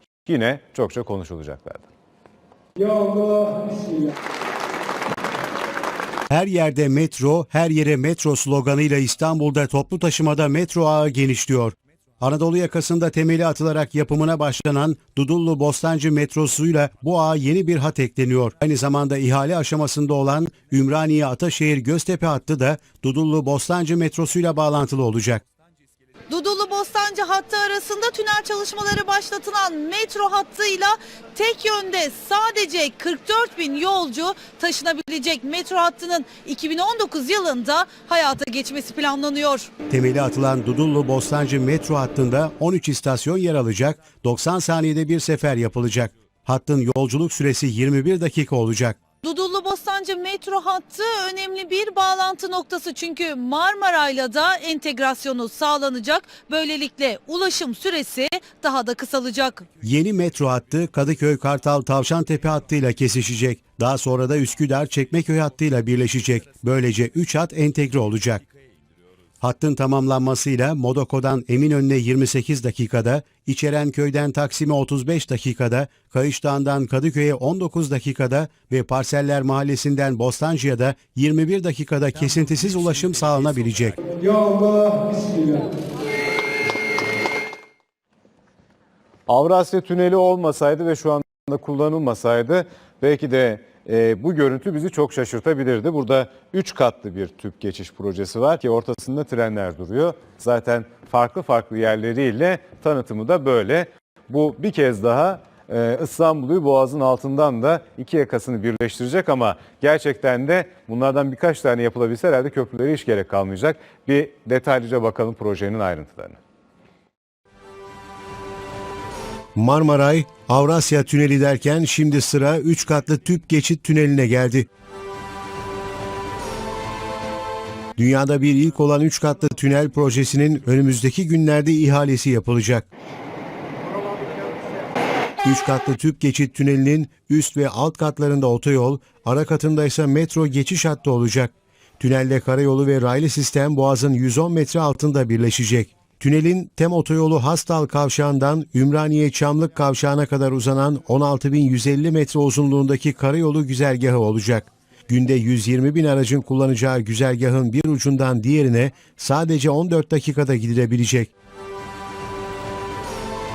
Yine çokça konuşulacaklardı. Ya Allah, Bismillah. Her yerde metro, her yere metro sloganıyla İstanbul'da toplu taşımada metro ağı genişliyor. Anadolu yakasında temeli atılarak yapımına başlanan Dudullu Bostancı metrosuyla bu ağa yeni bir hat ekleniyor. Aynı zamanda ihale aşamasında olan Ümraniye Ataşehir Göztepe hattı da Dudullu Bostancı metrosuyla bağlantılı olacak. Bostancı hattı arasında tünel çalışmaları başlatılan metro hattıyla tek yönde sadece 44 bin yolcu taşınabilecek metro hattının 2019 yılında hayata geçmesi planlanıyor. Temeli atılan Dudullu Bostancı metro hattında 13 istasyon yer alacak, 90 saniyede bir sefer yapılacak. Hattın yolculuk süresi 21 dakika olacak. Dudullu Bostancı metro hattı önemli bir bağlantı noktası çünkü Marmaray'la da entegrasyonu sağlanacak. Böylelikle ulaşım süresi daha da kısalacak. Yeni metro hattı Kadıköy Kartal Tavşantepe hattıyla kesişecek. Daha sonra da Üsküdar Çekmeköy hattıyla birleşecek. Böylece 3 hat entegre olacak. Hattın tamamlanmasıyla Modoko'dan Eminönü'ne 28 dakikada, İçerenköy'den Taksim'e 35 dakikada, Kayışdağ'dan Kadıköy'e 19 dakikada ve Parseller Mahallesi'nden Bostancı'ya da 21 dakikada kesintisiz ulaşım sağlanabilecek. Ya Allah. Avrasya Tüneli olmasaydı ve şu anda kullanılmasaydı belki de e, bu görüntü bizi çok şaşırtabilirdi. Burada 3 katlı bir tüp geçiş projesi var ki ortasında trenler duruyor. Zaten farklı farklı yerleriyle tanıtımı da böyle. Bu bir kez daha e, İstanbul'u Boğaz'ın altından da iki yakasını birleştirecek ama gerçekten de bunlardan birkaç tane yapılabilse herhalde köprülere hiç gerek kalmayacak. Bir detaylıca bakalım projenin ayrıntılarına. Marmaray, Avrasya Tüneli derken şimdi sıra 3 katlı tüp geçit tüneline geldi. Dünyada bir ilk olan 3 katlı tünel projesinin önümüzdeki günlerde ihalesi yapılacak. 3 katlı tüp geçit tünelinin üst ve alt katlarında otoyol, ara katında ise metro geçiş hattı olacak. Tünelde karayolu ve raylı sistem boğazın 110 metre altında birleşecek. Tünelin tem otoyolu Hastal kavşağından Ümraniye Çamlık kavşağına kadar uzanan 16.150 metre uzunluğundaki karayolu güzergahı olacak. Günde 120 bin aracın kullanacağı güzergahın bir ucundan diğerine sadece 14 dakikada gidilebilecek.